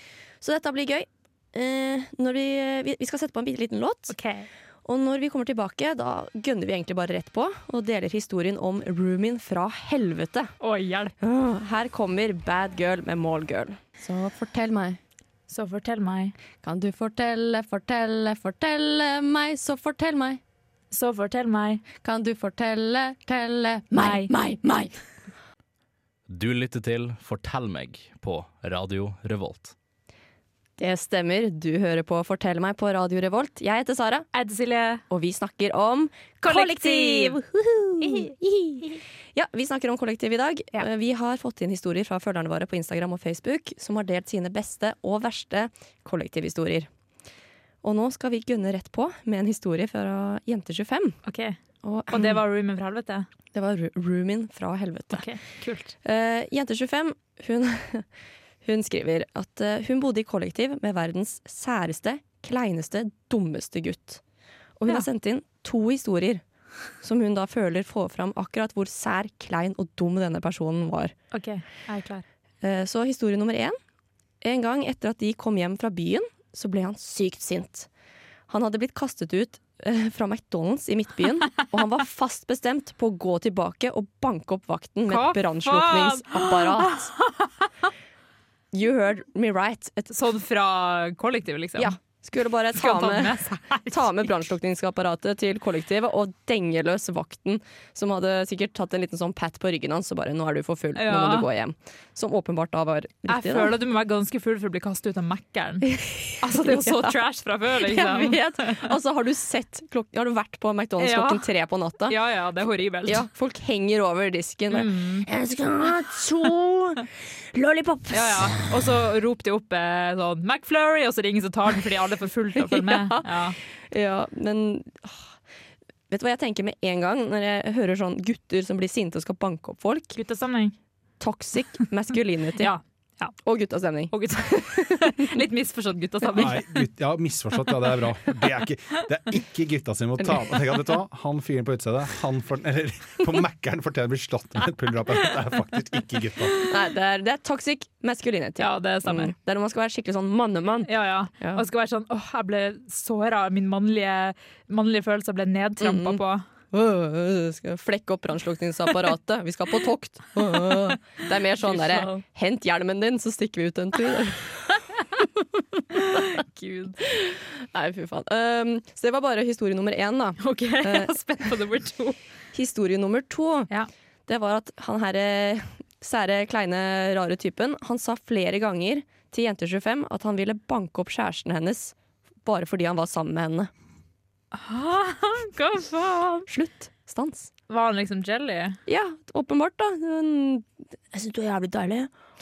Så dette blir gøy. Eh, når vi, vi, vi skal sette på en bitte liten låt, OK. og når vi kommer tilbake, da gønner vi egentlig bare rett på og deler historien om roomien fra helvete. Å, hjelp. Ah, Her kommer Bad Girl med Mallgirl. Så fortell meg. Så fortell meg. Kan du fortelle, fortelle, fortelle meg, så fortell meg. Så fortell meg. Kan du fortelle, telle meg, meg, meg. Du lytter til Fortell meg på Radio Revolt. Det stemmer, du hører på Fortell meg på Radio Revolt. Jeg heter Sara, Jeg heter Silje. og vi snakker om kollektiv! Kollektiv! Uhuhu. Ja, vi snakker om kollektiv i dag. Ja. Eh, Vi har fått inn historier fra følgerne våre på Instagram og Facebook, som har delt sine beste og verste kollektivhistorier. Og nå skal vi gønne rett på med en historie fra Jente25. OK. Og Og det var roomien fra helvete? det var Ru- roomien fra helvete. OK, kult. Eh, Jente25 hun, hun skriver at eh, hun bodde i kollektiv med verdens særeste, kleineste, dummeste gutt. Og hun Ja. har sendt inn to historier som hun da føler får fram akkurat hvor sær, klein og dum denne personen var. OK, jeg er klar. Eh, Så historie nummer én. En gang etter at de kom hjem fra byen, så ble han sykt sint. Han hadde blitt kastet ut eh, fra McDonald's i Midtbyen, og han var fast bestemt på å gå tilbake og banke opp vakten med Hva et brannslukningsapparat. You heard me right. Et, Sånn fra kollektivet, liksom? ja, Skulle bare ta Skal han ta den med, med seg? ta med brannslukningsapparatet til kollektivet og denge løs vakten, som hadde sikkert tatt en liten sånn pat på ryggen hans og bare 'nå er du for full, nå må Ja. du gå hjem'. Som åpenbart da var riktig. Jeg da. føler at du må være ganske full for å bli kastet ut av Mækkern. Altså, det er jo så Ja. trash fra før, Jeg liksom. vet! Altså, har du, sett klok har du vært på McDonald's Ja. klokken tre på natta? Ja Mm. ja, det er horribelt. Ja, folk henger over disken. bare, Jeg skal ha to lollipops! Ja, ja. Og så ropte jeg opp eh, sånn McFlurry, og så er det ingen som tar den fordi alle er for fulle til å følge med. Ja. Ja, men åh. Vet du hva jeg tenker med en gang når jeg hører sånn gutter som blir sinte og skal banke opp folk? Guttesamling. Toxic masculinity Ja. og guttastemning. Og gutta. Litt misforstått guttesamling. Nei, gutt, ja, misforstått. Ja, det er bra. Det er ikke, det er ikke gutta sine mot ta på. Tenk at, vet du hva, han fyren på utestedet, han for, eller på Mækkern fortjener å bli slått med et pulverdrap. Det er faktisk ikke gutta. Nei, det er, det er toxic masculinity. Ja, det stemmer. Mm. Det er når man skal være skikkelig sånn mannemann. Ja, ja. Ja. Og skal være sånn åh, jeg ble såra, min mannlige, mannlige følelse ble nedtrampa Mhm. på. Øh, skal flekke opp brannslukningsapparatet. Vi skal på tokt. Øh. Det er mer sånn Fy derre faen. Hent hjelmen din, så stikker vi ut en tur. Gud. Nei, fy faen. Um, så det var bare historie nummer én, da. OK, jeg er spent på nummer to. Historie nummer to Ja. Det var at han her eh, sære, kleine, rare typen Han sa flere ganger til Jente25 at han ville banke opp kjæresten hennes bare fordi han var sammen med henne. Ah, Hva faen? Slutt. Stans. Var han liksom jelly? Ja, åpenbart, da. Men jeg syns du er jævlig deilig,